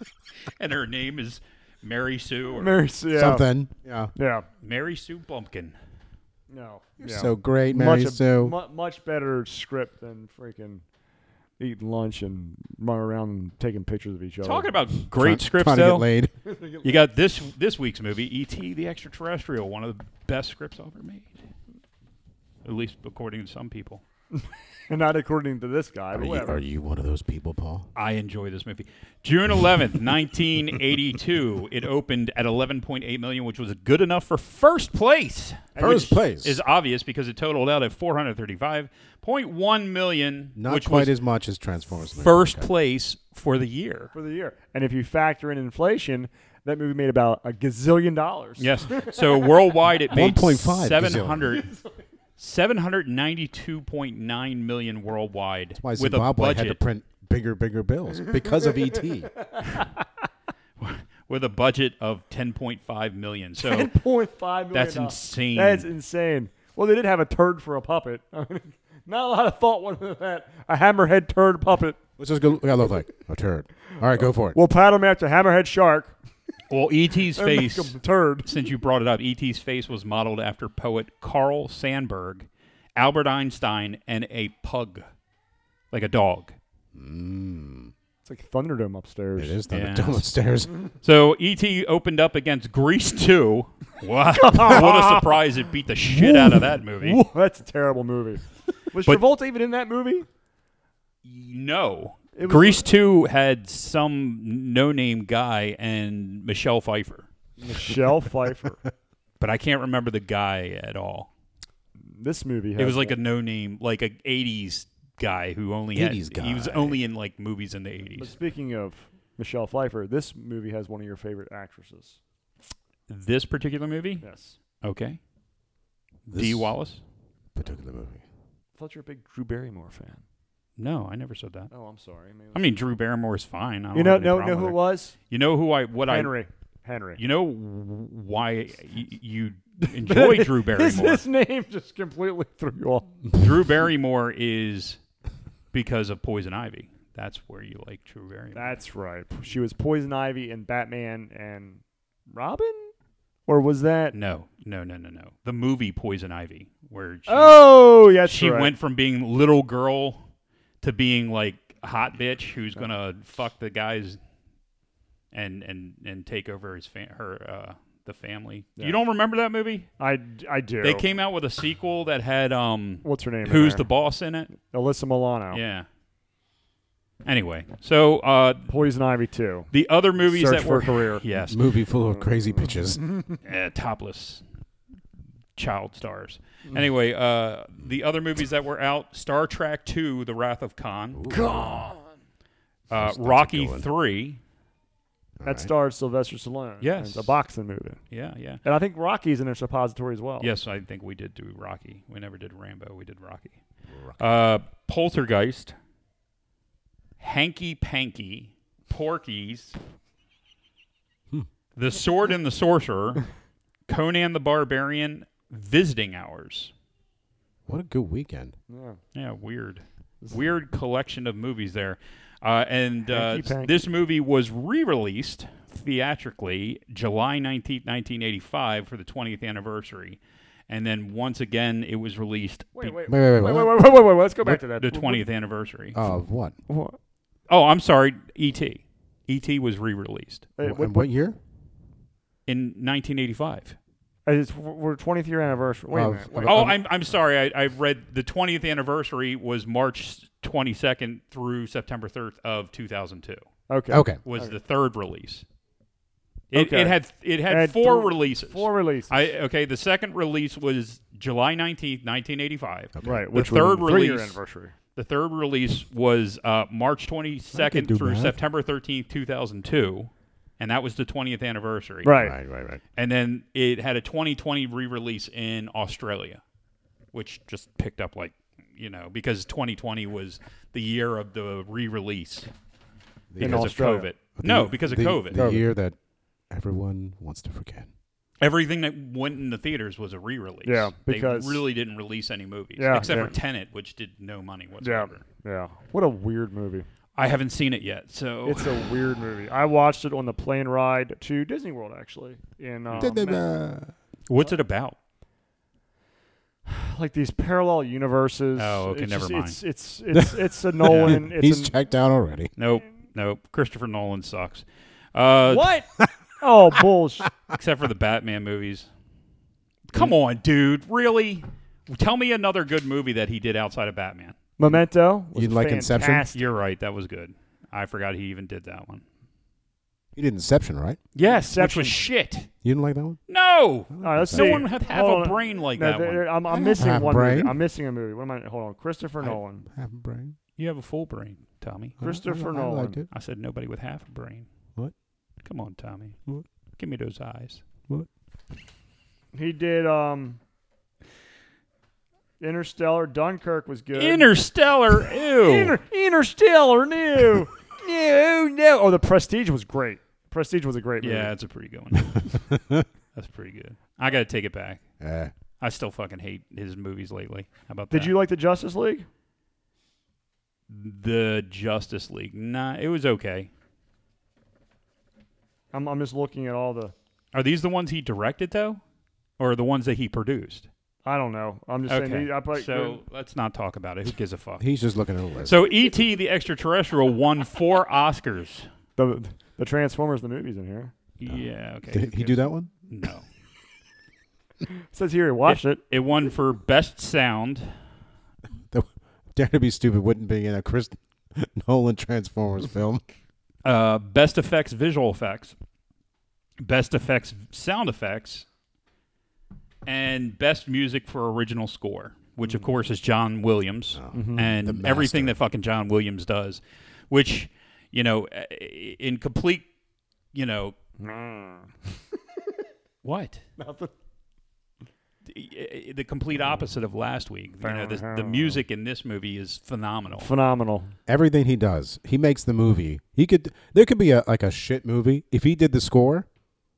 and her name is Mary Sue or Mary Sue. Yeah. Something. Yeah. Yeah. Mary Sue Bumpkin. No. So great, much, Mary a- Sue. mu- much better script than freaking eating lunch and running around and taking pictures of each other. Talking about Oh. Try- great scripts, trying to get though, laid. you got this this week's movie, E.T. the Extraterrestrial, one of the best scripts ever made, at least according to some people. and not according to this guy, but Are you, whatever. are you one of those people, Paul? I enjoy this movie. June 11th, 1982. It opened at 11.8 million, which was good enough for first place. First place Is obvious because it totaled out at 435.1 million, not which quite was as much as Transformers. movie. first Okay. place for the year. for the year. And if you factor in inflation, that movie made about a gazillion dollars. Yes. So worldwide, it made 1.5 700 792.9 million worldwide Why with a Zimbabwe budget had to print bigger, bigger bills because of E ET. with a budget of 10.5 million. So Ten point five million. That's dollars. insane. That's insane. Well, they did have a turd for a puppet. I mean, not a lot of thought went into that. A hammerhead turd puppet. What's this going to look like? A turd. All right, go for it. We'll paddle him after hammerhead shark. well, ET's and make face him a turd. since you brought it up, E.T.'s face was modeled after poet Carl Sandburg, Albert Einstein, and a pug, like a dog. It's like Thunderdome upstairs. It is Yeah. Thunderdome upstairs. So E.T. opened up against Grease 2. Wow. what a surprise. It beat the shit out of that movie. Woo, that's a terrible movie. Was But- Travolta even in that movie? No. It was- Grease 2 had some no name guy and Michelle Pfeiffer. Michelle Pfeiffer. But I can't remember the guy at all. This movie. It was has like a that. no name, like a 80s guy who only had. 80s He was guy. only in like movies in the But 80s. speaking of Michelle Pfeiffer, this movie has one of your favorite actresses. This particular movie? Yes. Okay. This D. Wallace? particular movie. I thought you were a big Drew Barrymore fan. No, I never said that. Oh, I'm sorry. Maybe I mean, Drew Barrymore's fine. I don't you know, have any no, problem know with who her. it was? You know who I what I Henry. Henry. You know why y- you enjoy Drew his, Barrymore? his name just completely threw you off. Drew Barrymore is because of Poison Ivy. That's where you like Drew Barrymore. That's right. She was Poison Ivy in Batman and Robin, or was that? no, no, no, no, no. The movie Poison Ivy, where she, Oh, yes, she right. went from being little girl to being like hot bitch who's gonna fuck the guys and and and take over his fa- her uh, the family. Yeah. You don't remember that movie? I, I do. They came out with a sequel that had um, What's her name? in who's the there? boss in it? Alyssa Milano? Yeah. Anyway, so uh, Poison Ivy too. the other movies Search that for were a career. yes, Movie full of crazy bitches. eh, topless child stars. Anyway, uh, the other movies that were out: Star Trek Two: The Wrath of Khan, uh, Rocky Three. That stars Sylvester Stallone. Yes. it's a boxing movie, Yeah, yeah. and I think Rocky's in their suppository as well. Yes, I think we did do Rocky. We never did Rambo. We did Rocky. Uh, Poltergeist, Hanky Panky, Porkies, The Sword and the Sorcerer, Conan the Barbarian, Visiting Hours. What a good weekend. Yeah. Yeah, weird, weird collection of movies there. Uh, and uh, Hanky Panky. this movie was re-released theatrically July nineteenth, nineteen eighty-five, for the twentieth anniversary. And then once again, it was released be- Wait, wait, Wait, wait, wait, wait. wait, wait, wait, wait, wait. Let's go back to that. the twentieth anniversary. Of what? What? oh, I'm sorry, E.T. E.T. was re-released Wait, Wh- what- what, year? in 1985. It's we're 20th year anniversary. Wait a Of- minute. of- Wait. Oh, I'm I'm sorry. I, I've read the 20th anniversary was March 22nd through September 3rd of 2002. Okay. Okay. Was the third release. It, Okay. it had it had Had four three- releases. Four releases. I okay. The second release was July 19th, 1985. right. The Which would've third been three-year release- anniversary. The third release was uh, March I could 22nd do through math. September 13th, 2002, and that was the 20th anniversary. Right. right, right. And then it had a 2020 re-release in Australia, which just picked up like, you know, because 2020 was the year of the re-release In because of Australia. COVID. No, because of the, COVID. The year that everyone wants to forget. Everything that went in the theaters was a re-release. Yeah, because- they really didn't release any movies Yeah, except yeah. for Tenet, which did no money Yeah. whatsoever. Yeah. What a weird movie. I haven't seen it yet, so It's a weird movie. I watched it on the plane ride to Disney World, actually. In um, uh, what's it about? like these parallel universes. Oh, okay, It's never just- mind. It's it's it's, it's a Nolan. It's He's an- checked out already. Nope, nope. Christopher Nolan sucks. Uh, what? oh, bullshit. Except for the Batman movies. Come on, dude. Really? Tell me another good movie that he did outside of Batman. Memento. was You like Inception? fantastic. You're right. That was good. I forgot he even did that one. You did Inception, right? Yes, which Inception. was shit. You didn't like that one? No, All right, let's no see. one would have Hold a on. brain like No, that there- one. I'm, I I'm don't missing have one. Movie. brain. I'm missing a movie. What am I? Hold on, Christopher Nolan. Half a brain. You have a full brain, Tommy. Christopher I, I, I liked Nolan. it. I said nobody with half a brain. What? Come on, Tommy. What? Give me those eyes. He did um, Interstellar. Dunkirk was good. Interstellar. Ew. Inter- Interstellar. No, no, no. Oh, the Prestige was great. Prestige was a great movie. yeah, that's a pretty good one. That's pretty good. I got to take it back. Eh. I still fucking hate his movies lately. How about that? Did you like the Justice League? the Justice League. Nah, it was okay. I'm, I'm just looking at all the. Are these the ones he directed though, or the ones that he produced? I don't know. I'm just saying. Okay. these- I probably, so let's not talk about it. Who gives a fuck? He's just looking at a list. So E.T. the Extraterrestrial won four Oscars. the the Transformers the movies in here Yeah. Okay. Did he do that one? No. it says here he watched it. It won for best sound. That- Dare to be stupid wouldn't be in a Chris Nolan Transformers film. uh, best effects visual effects best effects sound effects and best music for original score which of course is john williams and Hmm. Oh. The everything master. that fucking john williams does which you know eh, in complete you know what the the complete opposite of last week you know the, the music in this movie is phenomenal Phenomenal. Everything he does, he makes the movie. He could there could be a like a shit movie if he did the score,